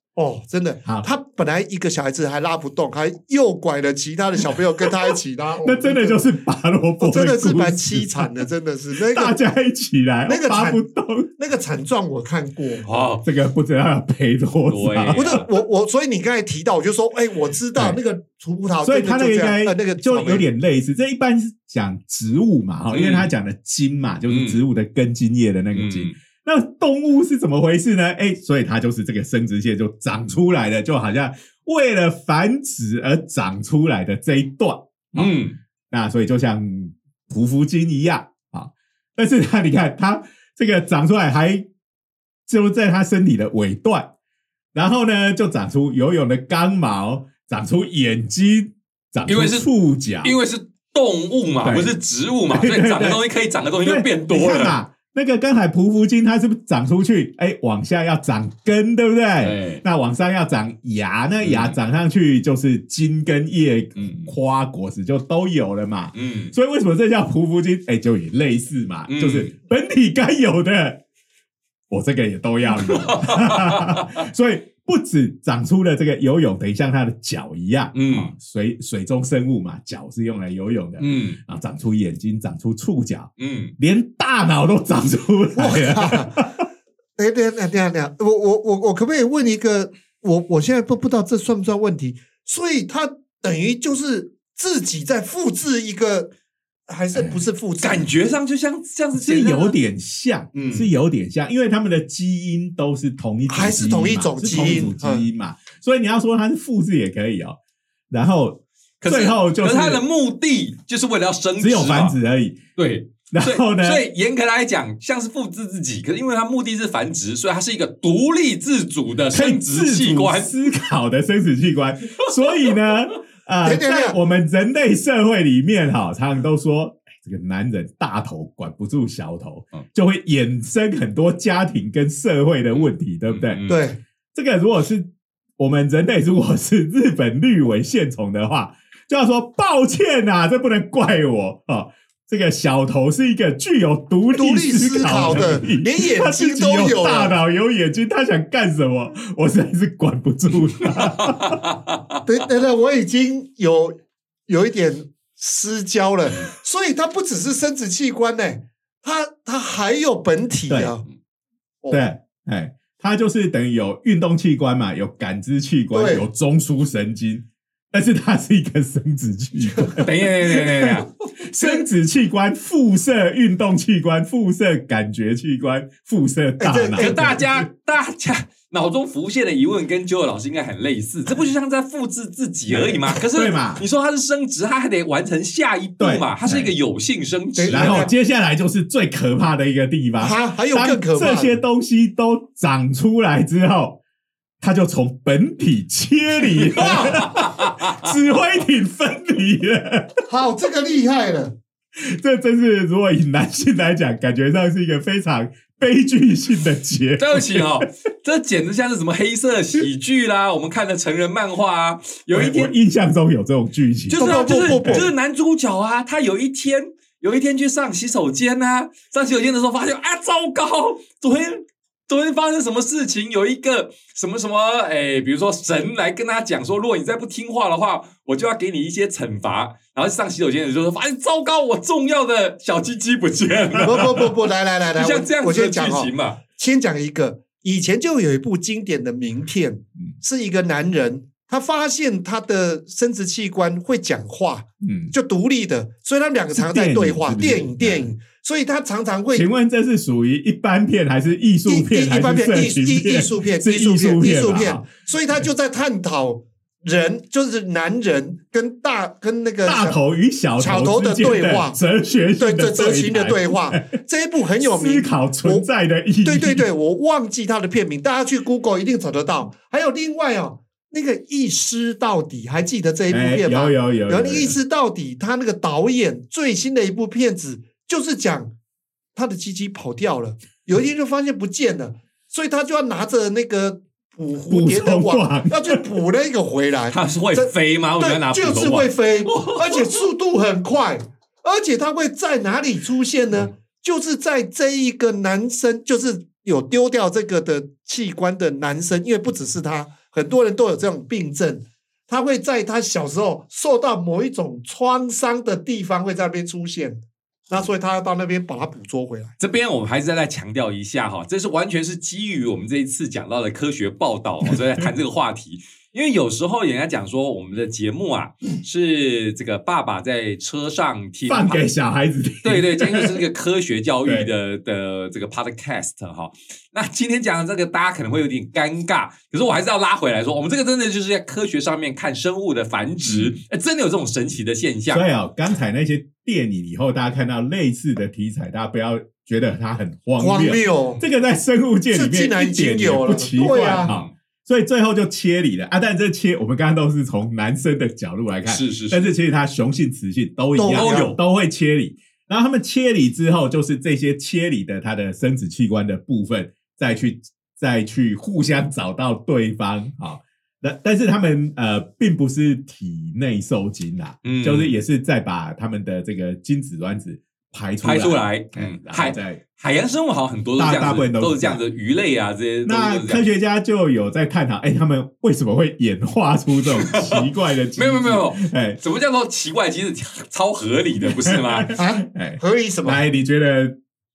哦，真的好，他本来一个小孩子还拉不动，还诱拐了其他的小朋友跟他一起 拉，哦那真的就是拔萝卜哦故事，真的是蛮凄惨的，真的是那大个家一起来，哦那个拔惨不动，那个惨状我看过。哦，这个不知道要赔多少对。 不是我我，所以你刚才提到，我就说，哎，我知道那对个土葡哦萄所真以的他那个就这应样，该呃那个就草莓有点类似，这一般是讲植物嘛，哈，因为嗯他讲的茎嘛，就是嗯植物的根茎叶的那个茎嗯。，那动物是怎么回事呢？哎，所以它就是这个生殖腺就长出来的，就好像为了繁殖而长出来的这一段。嗯，那所以就像匍匐鲸一样啊，但是它你看它这个长出来还就在它身体的尾段，然后呢就长出游泳的刚毛，长出眼睛，长出因为是触角，因为是动物嘛，对不是植物嘛，对所对以长的对东西可以长的东西就对变多你看了。嘛，那个刚才匍匐鲸它是不是长出去？哎，往下要长根，对不对？对那往上要长芽，那嗯芽长上去就是茎跟叶、嗯花、果实就都有了嘛。嗯，所以为什么这叫匍匐金？哎，就也类似嘛，嗯就是本体该有的，我这个也都要 有。 所以不止长出了这个游泳，等于像它的脚一样， 嗯啊水水中生物嘛，脚是用来游泳的，嗯啊，长出眼睛，长出触角，嗯，连大脑都长出呃来了。 哎，等一下等一下等一下，我我我我可不可以问一个？我我现在不不知道这算不算问题，所以他等于就是自己在复制一个，还是不是复制？感觉上就像 像是是有点像，嗯是有点像，因为他们的基因都是同一种基因嘛，还是同一种是基同因一组基因嗯嘛，所以你要说它是复制也可以哦。然后可是最后就可是它的目的就是为了要生殖嘛，只有繁殖而已。对。然所以后呢，所以严格来讲，像是复制自己，可是因为它目的是繁殖，所以它是一个独立自主的可以生殖自器主官。思考的生殖器 官。所以呢，呃，等等在等我们人类社会里面哈，常常都说。哎这个男人大头管不住小头嗯，就会衍生很多家庭跟社会的问题，对不对？嗯，对，这个如果是我们人类，如果是日本绿尾线虫的话，就要说抱歉呐、啊，这不能怪我啊、哦。这个小头是一个具有独独立立思考的，能力连眼他自睛己都有大了。脑有眼睛，他想干什么，我实在是管不住他。 等等等，我已经有有一点失焦了，所以它不只是生殖器官呢、它它还有本体啊。哦对，哎，他就是等于有运动器官嘛，有感知器官，对有中枢神经，但是它是一个生殖器官。等一下，等一下，等一下等一 下，生殖器官、辐射运动器官、辐射感觉器官、辐射大脑。哎这可大家大家脑中浮现的疑问跟 Joe 老师应该很类似，这不就像在复制自己而已吗？可是 对嘛你说它是生殖，它还得完成下一步嘛，对它是一个有性生殖。对然后接下来就是最可怕的一个地方，它啊还有更可怕当的这些东西都长出来之后，它就从本体切离 了，指挥体分离了。好，这个厉害了。这真是，如果以男性来讲，感觉上是一个非常悲剧性的结果。 对不起哦，这简直像是什么黑色喜剧啦，我们看的成人漫画啊。有一我天我印象中有这种剧情，就是啊，哎不不就是不不就是男主角啊，他有一天有一天去上洗手间啊，上洗手间的时候发现啊，糟糕，昨天昨天发生什么事情？有一个什么什么哎，比如说神来跟他讲说，如果你再不听话的话，我就要给你一些惩罚。然后上洗手间的时候发现糟糕，我重要的小鸡鸡不见了，不不不不，来来 来来，就像我这样我子的先剧讲哦哈、情嘛。先讲一个，以前就有一部经典的名片嗯，是一个男人，他发现他的生殖器官会讲话，嗯，就独立的，所以他们两个常常在对话，是电影是不是电影电影，所以他常常会请问这是属于一般片还是艺术一片一一还般是片、色艺情艺艺术片、是艺术片、艺片术吧片，所以他就在探讨人就是男人跟大跟那个大小头与小小头的之间对话哲学对性对的哲情的谈 对话，这一部很有思名。考存在的意义。对对对，我忘记它的片名，大家去 Google 一定找得到。还有另外哦，那个一师到底，还记得这一部哎，片吗？有有有然后那个一师到底，他那个导演最新的一部片子就是讲他的鸡鸡跑掉了，有一天就发现不见了，所以他就要拿着那个捕蝴蝶的捕虫网网，要去捕那个回 来。它是会这飞吗？我们要拿对，普就是通会话。 飞，而且速度很快，而且它会在哪里出现嗯呢？就是在这一个男生，就是有丢掉这个的器官的男生，因为不只是他，很多人都有这种病症，他会在他小时候受到某一种创伤的地方会在那边出现，那所以他要到那边把它捕捉回来。这边我们还是再来强调一下哈，这是完全是基于我们这一次讲到的科学报 道，所以来谈这个话题。因为有时候人家讲说我们的节目啊是这个爸爸在车上听，嗯放给小孩子听。对对，今天就是这个科学教育 的的这个 podcast 哈。那今天讲的这个大家可能会有点尴尬，可是我还是要拉回来说，我们这个真的就是在科学上面看生物的繁殖，哎，真的有这种神奇的现象嗯所。以哦，刚才那些电影以后，大家看到类似的题材，大家不要觉得它很荒荒谬。谬，哦这个在生物界里这竟然面已一经点也有不了奇对怪啊哈。所以最后就切离了啊！但这切我们刚刚都是从男生的角度来看，是是但是，是其实它雄性、雌性都一样，都有都会切离。然后他们切离之后，就是这些切离的它的生殖器官的部分，再去再去互相找到对方啊。那但是他们呃，并不是体内受精啦，嗯就是也是再把他们的这个精子卵子排出来，拍出来，嗯嗯，，然后海再海洋生物好像很多都是这大大样部分子，都是都是这样子，鱼类啊这些都那是这科样。学家就有在探讨，哎、他们为什么会演化出这种奇怪的 没有没有没有，有，哎怎么叫做奇怪？其实超合理的，不是吗？啊，哎，合理什么？来，你觉得